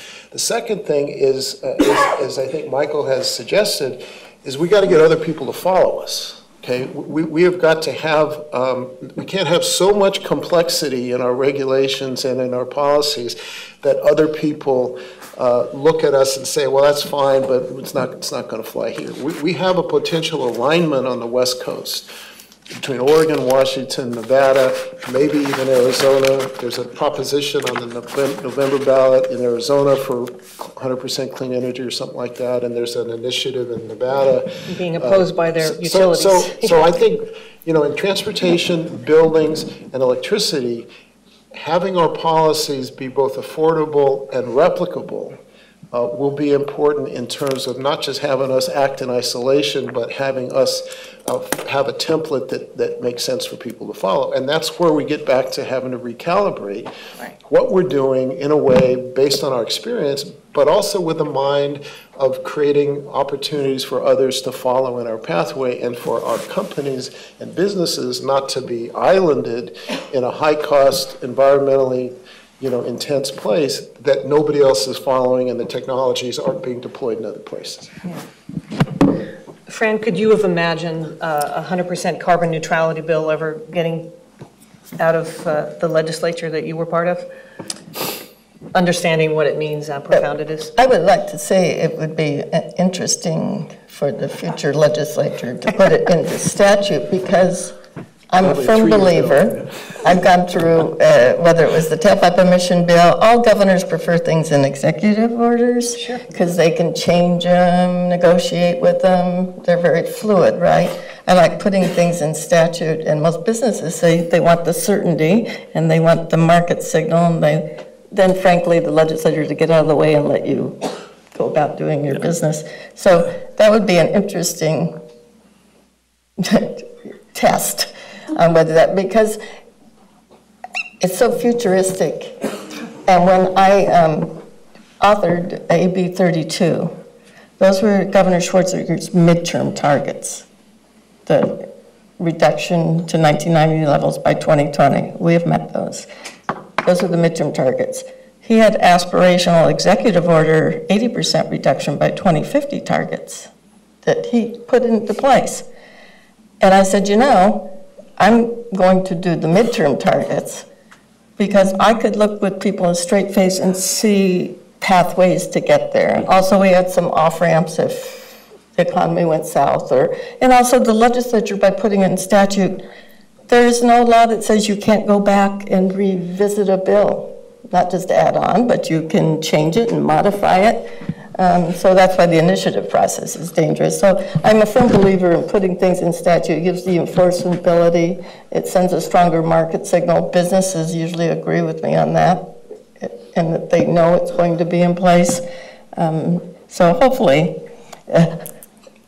The second thing is, uh, is, as I think Michael has suggested, is we got to get other people to follow us. Okay, we, we have got to have, um, we can't have so much complexity in our regulations and in our policies that other people uh, look at us and say, well, that's fine, but it's not, it's not going to fly here. We, we have a potential alignment on the West Coast between Oregon, Washington, Nevada, maybe even Arizona. There's a proposition on the November ballot in Arizona for 100% clean energy or something like that, and there's an initiative in Nevada. Being opposed by their Uh, So- So, utilities. so I think, you know, in transportation, buildings, and electricity, having our policies be both affordable and replicable uh, will be important in terms of not just having us act in isolation, but having us uh, have a template that, that makes sense for people to follow. And that's where we get back to having to recalibrate what we're doing in a way based on our experience, but also with a mind of creating opportunities for others to follow in our pathway and for our companies and businesses not to be islanded in a high-cost, environmentally, you know, intense place that nobody else is following and the technologies aren't being deployed in other places. Fran, could you have imagined uh, a 100% carbon neutrality bill ever getting out of uh, the legislature that you were part of? Understanding what it means, how profound it is? I would like to say it would be uh, interesting for the future legislature to put it into statute because I'm a Probably firm believer. I've gone through, uh, whether it was the tailpipe emission bill, all governors prefer things in executive orders. Sure. Because they can change them, negotiate with them, they're very fluid, right? I like putting things in statute, and most businesses say they want the certainty and they want the market signal, and they, then frankly, the legislature to get out of the way and let you go about doing your business. So that would be an interesting test on whether that, because it's so futuristic. And when I um, authored AB 32, those were Governor Schwarzenegger's midterm targets. The reduction to 1990 levels by 2020. We have met those. Those are the midterm targets. He had aspirational executive order 80% reduction by 2050 targets that he put into place. And I said, you know, I'm going to do the midterm targets because I could look with people in a straight face and see pathways to get there. Also, we had some off-ramps if the economy went south or, and also the legislature by putting it in statute, there is no law that says you can't go back and revisit a bill, not just add on, but you can change it and modify it. Um, So that's why the initiative process is dangerous. So I'm a firm believer in putting things in statute. It gives the enforceability. It sends a stronger market signal. Businesses usually agree with me on that, and that they know it's going to be in place. Um, So hopefully, uh,